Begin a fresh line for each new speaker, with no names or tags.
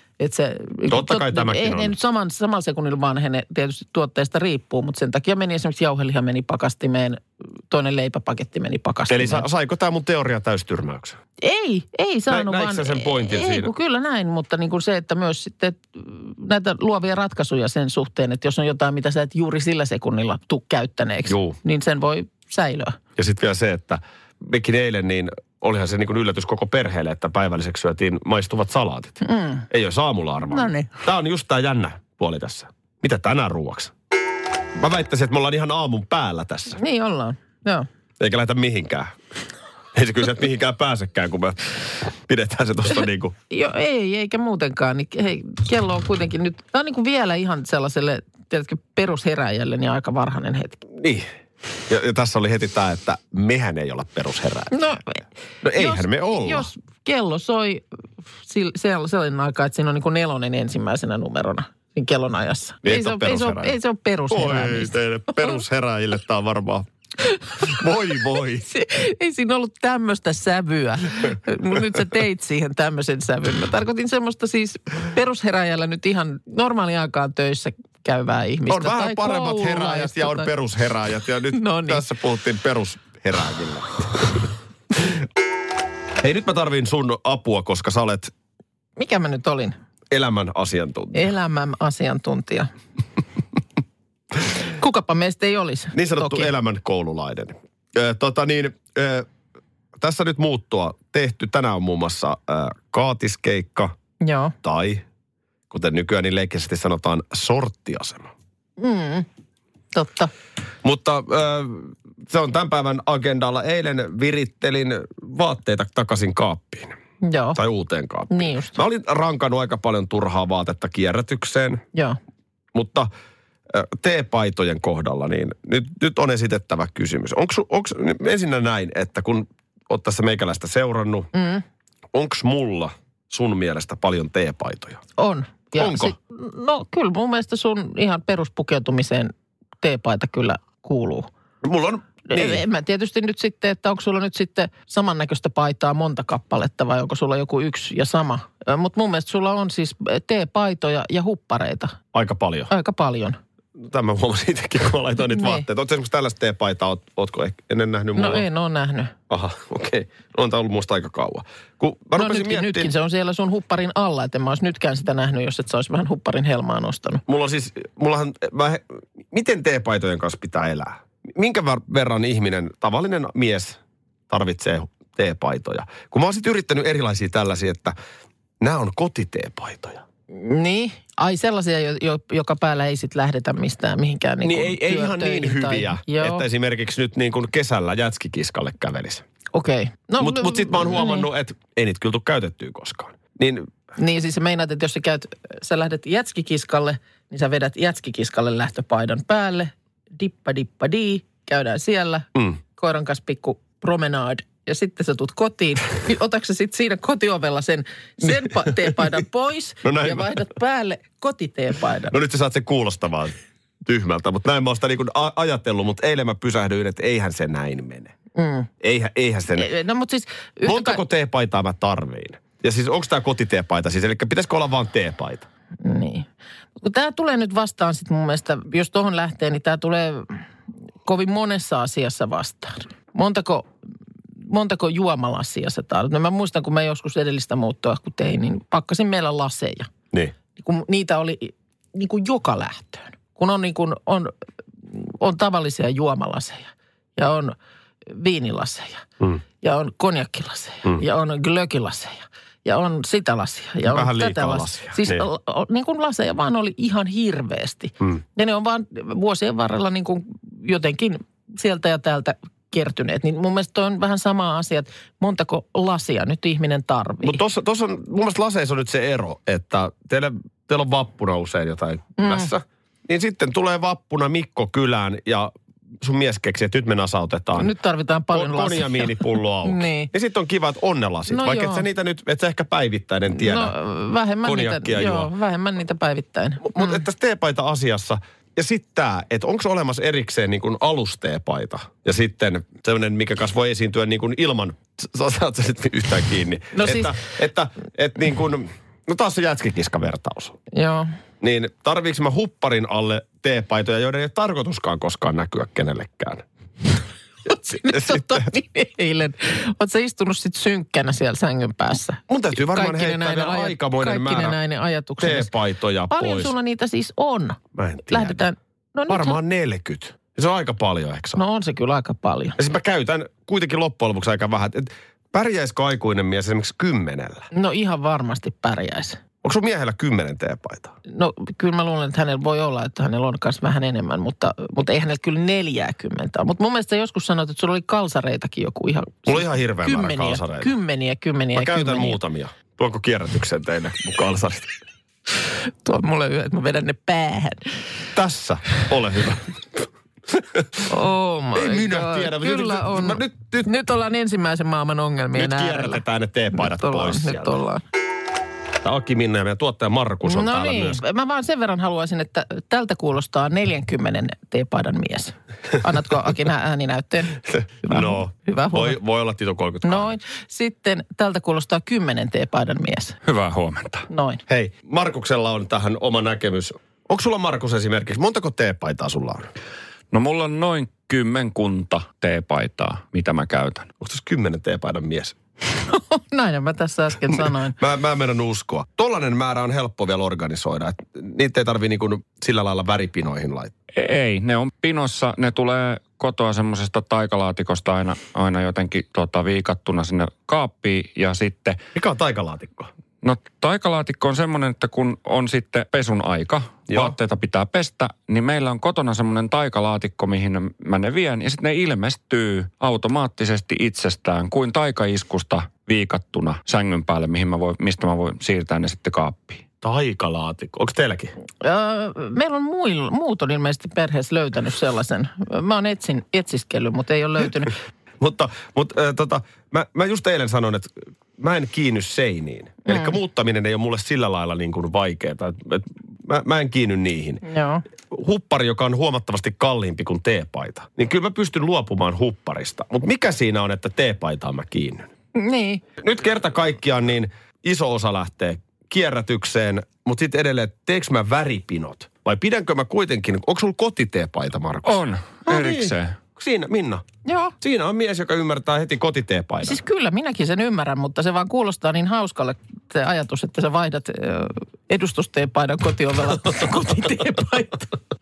Et se,
Totta kai tämäkin
ei,
on.
ei nyt saman, samalla sekunnilla vanhene, tietysti tuotteesta riippuu, mutta sen takia meni esimerkiksi jauheliha meni pakastimeen, toinen leipäpaketti meni pakastimeen.
Eli sa, saiko tämä mun teoria täystyrmäyksen?
Ei, ei saanut
näitkö
vaan.
sen pointin
ei,
siinä?
Kun kyllä näin, mutta niin kuin se, että myös sitten että näitä luovia ratkaisuja sen suhteen, että jos on jotain, mitä sä et juuri sillä sekunnilla tuu käyttäneeksi,
Juu.
niin sen voi säilöä.
Ja sitten vielä se, että mekin eilen, niin olihan se niin kuin yllätys koko perheelle, että päivälliseksi syötiin maistuvat salaatit.
Mm.
Ei ole aamulla arvaa.
Noniin.
Tämä on just tämä jännä puoli tässä. Mitä tänään ruuaksi? Mä väittäisin, että me ollaan ihan aamun päällä tässä.
Niin ollaan, joo.
Eikä lähdetä mihinkään. Ei se kyllä sieltä mihinkään pääsekään, kun me pidetään se tuosta niin kuin...
Jo, ei, eikä muutenkaan. Niin, hei, kello on kuitenkin nyt, tämä on niin kuin vielä ihan sellaiselle, tiedätkö, perusheräjälle niin aika varhainen hetki.
Niin. Ja, ja tässä oli heti tämä, että mehän ei olla perusherää.
No,
No eihän me olla.
Jos kello soi sellainen aika, että siinä on niin kuin nelonen ensimmäisenä numerona siinä kellonajassa.
Niin
ei, se
ole
ei, se ole, ei se ole
Oi
perusheräämistä.
teille perusheräjille tämä on varmaan... Voi voi.
Se, ei siinä ollut tämmöistä sävyä. Mut Nyt sä teit siihen tämmöisen sävyn. Mä tarkoitin semmoista siis perusheräjällä nyt ihan normaaliaikaan töissä käyvää ihmistä.
On vähän
tai
paremmat herääjät ja on
tai-
perusherääjät. Ja nyt
No niin.
tässä puhuttiin perusherääjillä. Hei, nyt mä tarviin sun apua, koska sä olet
Mikä mä nyt olin?
elämän asiantuntija.
Elämän asiantuntija. Kukapa meistä ei olisi.
Niin sanottu
toki.
elämän koululainen. Ö, tota niin, ö, tässä nyt muuttua tehty. Tänään on muun muassa ö, kaatiskeikka
Joo.
tai, kuten nykyään niin leikkisästi sanotaan, sorttiasema.
Mm, totta.
Mutta ö, se on tämän päivän agendalla. Eilen virittelin vaatteita takaisin kaappiin.
Joo.
Tai uuteen kaappiin.
Niin just.
Mä olin rankannut aika paljon turhaa vaatetta kierrätykseen,
Joo.
mutta ö, teepaitojen kohdalla, niin nyt, nyt on esitettävä kysymys. Onko ensinnä näin, että kun oot tässä meikäläistä seurannut,
Mm,
onko mulla sun mielestä paljon teepaitoja?
on.
Onko?
no kyllä mun mielestä sun ihan peruspukeutumiseen teepaita kyllä kuuluu.
Mulla on,
Niin.
niin,
En mä tietysti nyt sitten, että onko sulla nyt sitten samannäköistä paitaa monta kappaletta vai onko sulla joku yksi ja sama. Mutta mun mielestä sulla on siis teepaitoja ja huppareita
aika paljon.
aika paljon.
Tämä huomasin itsekin, kun laitoin niitä
Niin.
vaatteita. Oletko esimerkiksi tällaista teepaitaa, oot, ootko ehkä ennen nähnyt mulla?
No en ole nähnyt.
Aha, okei. Okay. On tämä ollut musta aika kauan. Kun mä
No nytkin,
miettimään,
nytkin se on siellä sun hupparin alla, että mä olisi nytkään sitä nähnyt, jos et sä olisi vähän hupparin helmaa nostanut.
mulla on siis, mullahan, mä, miten teepaitojen kanssa pitää elää? Minkä ver- verran ihminen, tavallinen mies, tarvitsee teepaitoja? Kun mä oon sitten yrittänyt erilaisia tällaisia, että nämä on kotiteepaitoja.
Niin. Ai sellaisia, jo, jo, joka päällä ei sitten lähdetä mistään mihinkään niin
Niin, ei, ei ihan niin
työtöihin tai-
hyviä,
Joo,
että esimerkiksi nyt niin kuin kesällä jätskikiskalle kävelisi.
okei. Okay. No,
Mutta mut sitten mä oon
niin.
huomannut, että ei niitä kyllä tule käytettyä koskaan. Niin
Niin siis sä meinaat, että jos sä käyt, sä lähdet jätskikiskalle, niin sä vedät jätskikiskalle lähtöpaidan päälle. Dippa dippa di, käydään siellä.
mm,
Koiran kanssa pikku promenade. Ja sitten sä tulet kotiin. Otatko sitten siinä kotiovella sen, sen pa- teepaidan pois
No näin
ja
mä-
vaihdat päälle kotiteepaidan?
No nyt sä saat sen kuulostamaan tyhmältä, mutta näin mä oon sitä niin kuin a- ajatellut, mutta eilen mä pysähdyin, että eihän se näin mene.
Mm.
Eihän, eihän sen...
E- No mutta siis... yhtä
Montako
kai-
teepaitaa mä tarviin? Ja siis onko tämä kotiteepaita siis? Eli pitäisikö olla vaan teepaita?
Niin. Tämä tulee nyt vastaan sitten mun mielestä, jos tuohon lähtee, niin tämä tulee kovin monessa asiassa vastaan. Montako, montako juomalasia sä tarvitset? No mä muistan, kun mä joskus edellistä muuttoa kun tein, niin pakkasin meillä laseja.
Niin.
Kun niitä oli niin kuin joka lähtöön. Kun on, niin kuin, on, on tavallisia juomalaseja ja on viinilaseja
Mm.
ja on konjakkilaseja
Mm.
ja on glökilaseja ja on sitä lasia ja
Vähän
on tätä lasia.
lasia,
Siis
niin.
niin. niin kuin laseja vaan oli ihan hirveästi.
Mm.
Ja ne on vaan vuosien varrella niin kuin jotenkin sieltä ja täältä kertyneet. Niin mun mielestä on vähän sama asia, että montako lasia nyt ihminen tarvii.
Mutta tuossa, tuossa on, mun mielestä laseissa on nyt se ero, että teille, teillä on vappuna usein jotain
Mm.
kylässä. Niin sitten tulee vappuna Mikko kylään ja sun mies keksii, että nyt me nasautetaan.
Nyt tarvitaan paljon
Kon-
lasia.
konjamiinipullo auki.
Niin.
Ja sitten on kiva, että onnelasit.
No
vaikka et
joo.
sä niitä nyt, et sä ehkä päivittäinen tiedä.
No vähemmän niitä, joo, vähemmän niitä päivittäin.
Mutta mm. tässä teepaita-asiassa, ja sitten tämä, että onko olemassa erikseen niin kuin alusteepaita ja sitten sellainen, mikä kanssa voi esiintyä niin kuin ilman, saat sä sitten yhtään kiinni.
No
että,
siis-
että, että, että niin kuin, no taas se jätskikiskavertaus.
Joo.
Niin tarviiko mä hupparin alle teepaitoja, joiden ei ole tarkoituskaan koskaan näkyä kenellekään?
Nyt tota, niin eilen. Oletko sä istunut sit synkkänä siellä sängyn päässä?
Mun täytyy varmaan
Kaikkine
heittää vielä
ajat-
aikamoinen
kaikkine
määrä
näine ajatuksineen.
teepaitoja
Paljon
pois.
sulla niitä siis on?
Mä en tiedä.
Lähdetään. No, nyt
Varmaan 40. Ja se on aika paljon, eikö?
No on se kyllä aika paljon.
Ja siis mä käytän kuitenkin loppujen lopuksi aika vähän. Et pärjäisikö aikuinen mies esimerkiksi kymmenellä?
No ihan varmasti pärjäisi.
Onko sun miehellä kymmenen teepaitaa?
No kyllä mä luulen, että hänellä voi olla, että hänellä on myös vähän enemmän, mutta, mutta ei hänellä kyllä 40 ole. Mutta mun mielestä joskus sanoit, että sulla oli kalsareitakin joku ihan...
Mulla on ihan hirveä määrä
kymmeniä,
kalsareita.
Kymmeniä, kymmeniä,
Mä käytän
kymmeniä.
muutamia. Tuonko kierrätykseen teille mun kalsarit?
Tuo mulle yhden, että mä vedän ne päähän.
Tässä, ole hyvä.
Oh my
Ei minä
God.
tiedä.
Kyllä
Nyt-
on.
mä nyt- nyt-
nyt ollaan ensimmäisen maailman ongelmien
Nyt
äärellä.
kierrätetään ne teepaidat
Nyt ollaan,
pois
nyt
sieltä.
ollaan.
Aki Minna ja meidän tuottaja Markus on
No
täällä
niin,
myös.
mä vaan sen verran haluaisin, että tältä kuulostaa 40 teepaidan mies. Annatko Akin ä- ääninäytteen? Hyvä,
no,
hyvä
voi, voi olla Tito 30.
Noin. Sitten tältä kuulostaa 10 teepaidan mies.
Hyvää huomenta.
Noin.
Hei, Markuksella on tähän oma näkemys. Onko sulla Markus esimerkiksi, montako teepaitaa sulla on?
No mulla on noin kymmenkunta teepaitaa, mitä mä käytän.
Onko tässä kymmenen teepaidan mies?
Näin mä tässä äsken sanoin.
Mä, mä en mennä uskoa. Tollainen määrä on helppo vielä organisoida. Et niitä ei tarvii niinku sillä lailla väripinoihin laittaa.
Ei, ne on pinossa, ne tulee kotoa semmoisesta taikalaatikosta aina, aina jotenkin tota, viikattuna sinne kaappiin ja sitten
Mikä on taikalaatikko?
No taikalaatikko on semmoinen, että kun on sitten pesun aika,
Joo.
Vaatteita pitää pestä, niin meillä on kotona semmoinen taikalaatikko, mihin mä ne vien. Ja sitten ne ilmestyy automaattisesti itsestään kuin taikaiskusta viikattuna sängyn päälle, mihin mä voin, mistä mä voin siirtää ne sitten kaappiin.
Taikalaatikko. Onko teilläkin?
Öö, meillä on muil, muut on ilmeisesti perheessä löytänyt sellaisen. Mä oon etsin, etsiskellyt, mutta ei ole löytynyt.
mutta mutta äh, tota, mä, mä just eilen sanoin, että mä en kiinny seiniin. Mm. Eli muuttaminen ei ole mulle sillä lailla niin kuin vaikeaa. Et, et, mä, mä en kiinny niihin.
Joo.
Huppari, joka on huomattavasti kalliimpi kuin teepaita, niin kyllä mä pystyn luopumaan hupparista. Mutta mikä siinä on, että teepaitaan mä kiinnyn?
Niin.
Nyt kerta kaikkiaan niin iso osa lähtee kierrätykseen, mutta sitten edelleen, teekö mä väripinot? Vai pidänkö mä kuitenkin, onko sulla kotiteepaita, Markus?
On,
No
erikseen.
Niin. Siinä, Minna.
Joo.
Siinä on mies, joka ymmärtää heti kotiteepaidan.
Siis kyllä minäkin sen ymmärrän, mutta se vaan kuulostaa niin hauskalle se ajatus, että sä vaihdat edustusteepaidan kotiovella kotiteepaita.